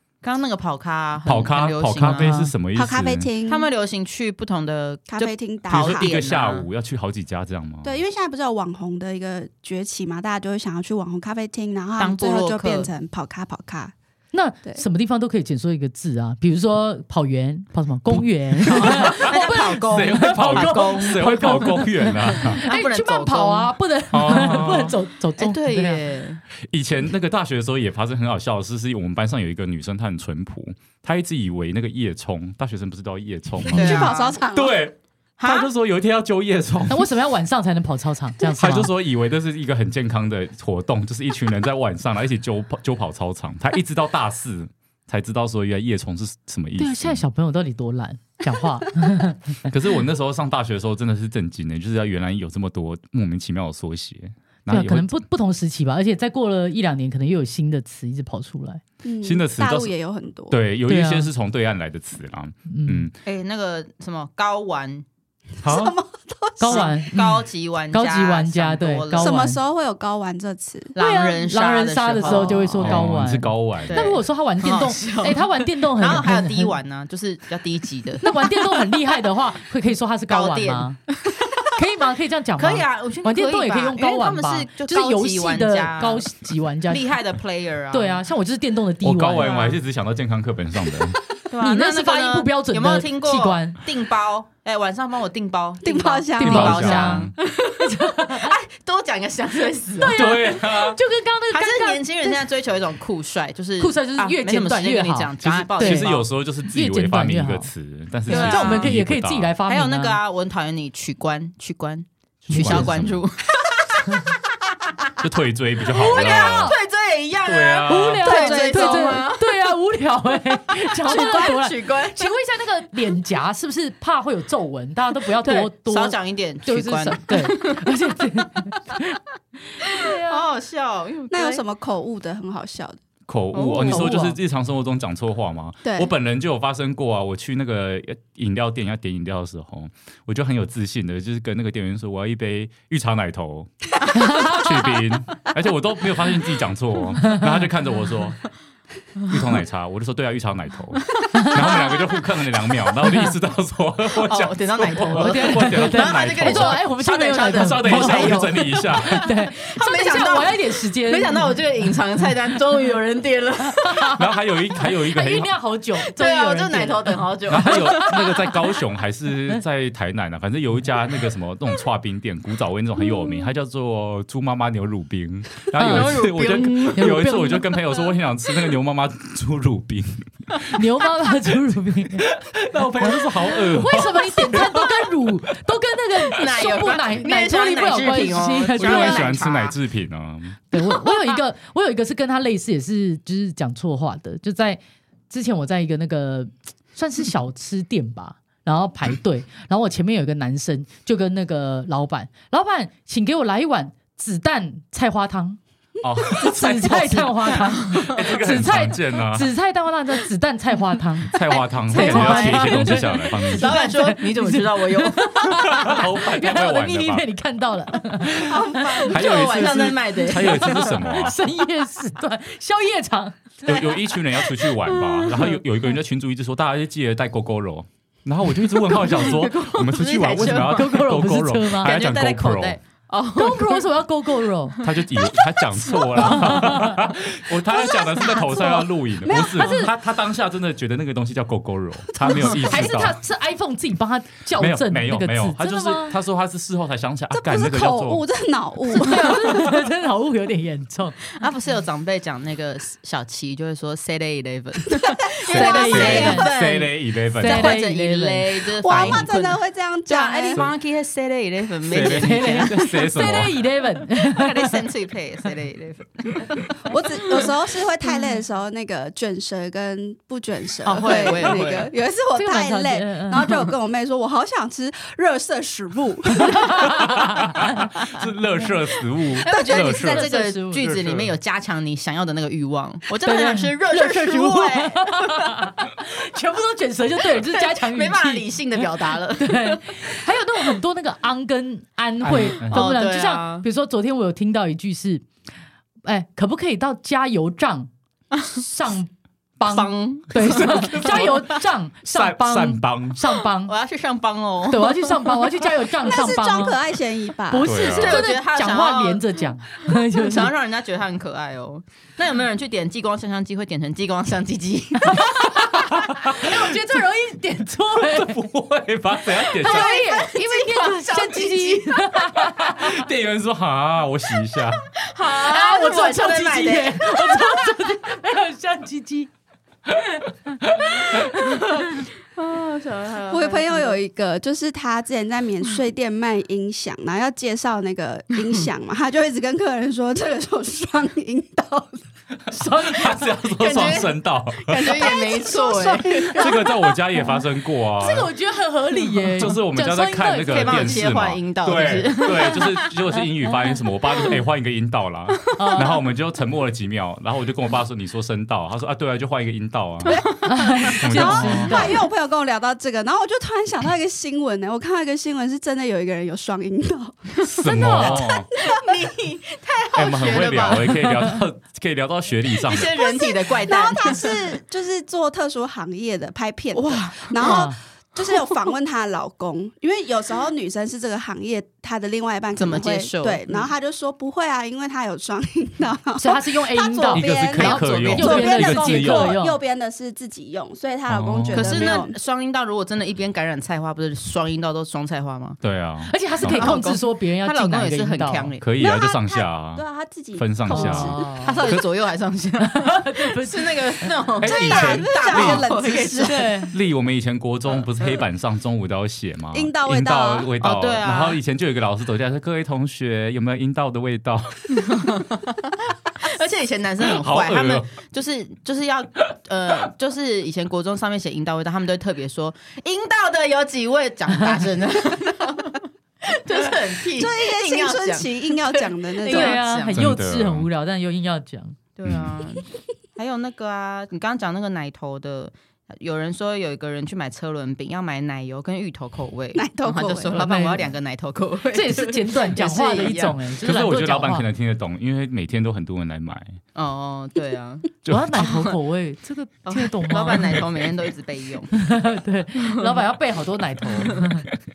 刚刚那个跑咖，很跑咖很流跑行啊咖啡是什么意思？跑咖啡，厅，他们流行去不同的咖就啡厅比打如说卡一点啊个下午要去好几家这样吗？对，因为现在不是有网红的一个崛起嘛，大家就会想要去网红咖啡厅，然后他当们部最落客后就变成跑咖跑咖，那对什么地方都可以简缩一个字啊，比如说跑园、跑什么 公园，啊那叫跑工，谁会跑工？谁会跑公园啊？啊哎不能去走慢跑啊，不能 哦不能走走哎，中，对啊，耶，以前那个大学的时候也发生很好笑的事，是我们班上有一个女生，她很淳朴，她一直以为那个夜冲，大学生不是都要夜冲吗对？啊去跑操场，，对，她就说有一天要揪夜冲。那为什么要晚上才能跑操场？ 这样子她吗就说以为这是一个很健康的活动，就是一群人在晚上来一起揪跑揪跑操场。她一直到大四才知道说原来夜冲是什么意思。对啊，现在小朋友到底多懒，讲 话啊可是我那时候上大学的时候真的是震惊的，欸就是要原来有这么多莫名其妙的缩写，然对后啊，也可会能不不同时期吧，而且再过了一两年，可能又有新的词一直跑出来，嗯新的词大都陆是也有很多，，对有对一啊些是从对岸来的词啦。嗯，嗯，哎，那个什么高玩，好，高玩 高级玩家，高级玩家想多对了高什么玩时候会有高玩这词？狼人对啊狼人杀的的时候就会说高哦玩你是高玩，对那如果说他玩电很动好，笑哎，他玩电动很，然后还有很低。玩呢，就是比较低级的 。那玩电动很厉害的话，会可以说他是高玩吗？ 可以吗？可以这样讲吗？可以，啊，我觉得玩电动也可可以以用高玩，玩因为他吧们是，就是游戏的高高级级玩家玩家。啊厉害的 player 啊。对啊，，像我就是电动的低我高玩玩。我还是只想到健康课本上的。对啊你那那是发个呢音不标准的有没有听过器官订包？哎，晚上帮我订包，订包厢订订包包厢啊厢，多讲一个香水死了。 对啊， 啊就跟刚刚那还个是尴尬年轻人现在追求一种酷帅，就是酷帅就是啊越没什么简短时间越跟你好讲其答实案报其简实报有时候就是自己以为发明一个词，但是对啊这我们可以也可以自己来发还明啊。有那个啊，我很讨厌你取关、取关、取取关消关是什注， 就退追不就好了？ 对，这也一样对。啊，无聊，退对追对踪吗对对啊，无聊 哎，讲那么多了。取关，请问一下，那个脸颊是不是怕会有皱纹？大家都不要多多少讲一点就取是关，少对，而且好好笑。因为我那有什么？么口误的很好笑的？口误哦哦，你说就口是误啊日常生活中讲错话吗？对我本人就有发生过啊。我去那个呃饮料店要点饮料的时候，我就很有自信的，就是跟那个店员说我要一杯绿茶奶头 去冰，而且我都没有发现自己讲错、哦，然后他就看着我说。芋头奶茶，我就说对啊，芋草奶头， 然后我们两个就互看了两秒，然后我就意识到 说我讲哦我点到奶头错了了我点到奶 然后他就跟你头说了。哎，我们这边有奶头，稍等一下，我我有就整理一 下。对，他没稍等一想下到我要一点时间，没想到我这个隐藏菜单终于有人点 了，然后还有一还有一个他很酝酿好久，对啊，我这就个奶头等好 久然。后还有那个在高雄还是在台南啊，反正有一家那个什么那种串冰店，古早味那种很有名，它叫做猪妈妈牛乳冰。然后有一次我嗯就 有一次我就跟朋友说，我很想吃那个牛妈妈猪乳冰，牛妈妈猪 乳冰，那我朋友就说好恶哦。为什么你点餐都跟乳都跟那个奶胸有部关奶你也奶喜脱欢离不奶了制关品哦系啊？我就对啊很喜欢吃奶制品啊，对我，我有一个，我有一个是跟他类似，也是就是讲错话的，就在之前我在一个那个算是小吃店吧。然后排队，然后我前面有一个男生，就跟那个老板，老板，请给我来一碗子弹菜 花汤，哦，紫菜蛋花汤， 哎这个很常见啊，紫菜蛋花汤叫子弹菜花 汤，菜花汤，这个你要切一些东西下来放 进去老，板说：“你怎么知道我有？老 板原太来会我的玩秘密 了吧被？你看到了， 还就有我一晚上在次卖的是，。还有一次是什么啊？深夜时段宵 夜场，有有一群人要出去玩吧，然后有有一个人在群主一直说大家就记得带勾勾肉。然后我就一直问号，想说我们出去玩为什么要 带 GoGoRo 勾不勾是肉车吗？还要感觉讲戴在口 GoPro，袋哦， GoPro 为什么要 GoGo 肉？他就以为他讲错了。我他讲的是在头上要录影的，不是他他当下真的觉得那个东西叫勾勾肉，他没有意还识是到他。是 iPhone 自己帮他校没有正没那有个没有字，，他就真是的吗？ 他说他是事后才想起来，啊这干不那是个叫口做误，这是脑误。真的脑误有点严重，啊，不是有长辈讲那个小七就会说 “say day eleven”， C 他类是 eleven C 类 eleven，再换成 Saturday eleven，就是娃反应娃真困的难。会这样对讲啊，哎，欸 你 monkey 和 say day eleven 没 C 有？ 类 C 什 C 么？类 Eleven，他得三岁配 say day eleven。我只有时候是会太累的时候，那个卷舌跟不卷舌哦会会会那会个。有一次我这个蛮太常累见，嗯嗯然后就有跟我妹说，我好想吃热色食物。是乐色食物，哎，我觉得垃你圾是在这热色食个物句子里面有加强你想要的那个欲望。我真的很想吃热热热色色食食物物，哎，全部都卷舌 就对了，就是加强 语没办法理气。性的表达了。对，还有那种很多那个昂跟安会安都不能，哦对啊就像比如说昨天我有听到一句是，哎，可不可以到加油站上 帮？帮， 对，加油站上善善帮帮，上帮我，要去上帮哦。对，我要去上班，我要去加油站但上是班装可哦。爱嫌疑吧？不是，对啊是对真我觉得的他想讲要话连着讲， 就是 哎想要让人家觉得他很可爱哦。那有没有人去点激光相相机，会点成激光相机机？我觉得这容易点错哎， 不会吧？等下点他下 容易哎因为念像鸡鸡，店员说：“哈，我洗一下。 好啊，我做晚像上鸡在鸡买耶的。，我做像鸡，没有像鸡鸡，哦 我有朋友有一个，就是他之前在免税店卖音响，然后要介绍那个音响嘛，他就一直跟客人说这个是有双音道的，双”他是要说感觉双声道，感觉也没错哎双。音 这个在我家也发生过啊。 这个我觉得很合理耶。 就是我们家在看那可个以帮我电视切嘛，换音道对是对，就是如果是英语发音什么，我爸就说：“哎，换一个音道啦。”哦 然后我们就沉默了几秒，然后我就跟我爸说：“你说声道。”他说：“啊，对啊，就换一个音道啊。”我们就然后哦，对，因为我朋友跟我聊到这个，然后我就突然想到一个新闻欸呢、我看到一个新闻是真的有一个人有双音道，嗯什么？你哎，我们很会聊，好哎，可以聊到 可以聊到学历上 一。些人体的怪 然后诞，他是就是做特殊行业的拍片的，哇然后。就是有访问她的老公，因为有时候女生是这个行业，他的另外一半可怎么能会接受对，嗯然后他就说不会啊，因为他有双阴道，所 以他是用 A 他引左导一边个是可以客用，右左边一边个的是工自自用用。作，右边的是自己用，所以她老公觉对得可是没有那双阴道如果真的一边感染菜花，不是双阴道都双菜花吗？对啊，而且他是可以控制说别人要她老进公哪也一个是很阴道，强欸烈，可以没啊，有就哎他上下啊对，啊，他自己分上下啊。哦她到底左右还上下？不是是那个那种哎以大前哦大冷知识对，例我们以前国中不是黑板上中午都要写吗？嗯阴道味道啊阴道味道哦对啊然后以前就有一个老师走进来说：“各位同学，有没有阴道的味道而且以前男生很好坏，恶哦他们就是就是要呃，就是以前国中上面写阴道味道，他们都会特别说阴道的有几位讲大声的，就是很 屁，就是硬一些青要春讲期硬要讲的那对种。啊，很幼真稚，的很无聊，但又硬要讲。对啊，还有那个啊，你刚刚讲那个奶头的。有人说有一个人去买车轮饼，要买奶油跟芋头口味，奶头口味然后他就说嗯老板我要两个奶头口味，这也是简短讲话的一种哎、？”就可是懒我觉得惰老讲板话可。能听得懂，因为每天都很多人来买。哦，对啊，就我要奶头口味，这 个听得懂吗？老板奶头每天都一直备用，对，老板要备好多奶头。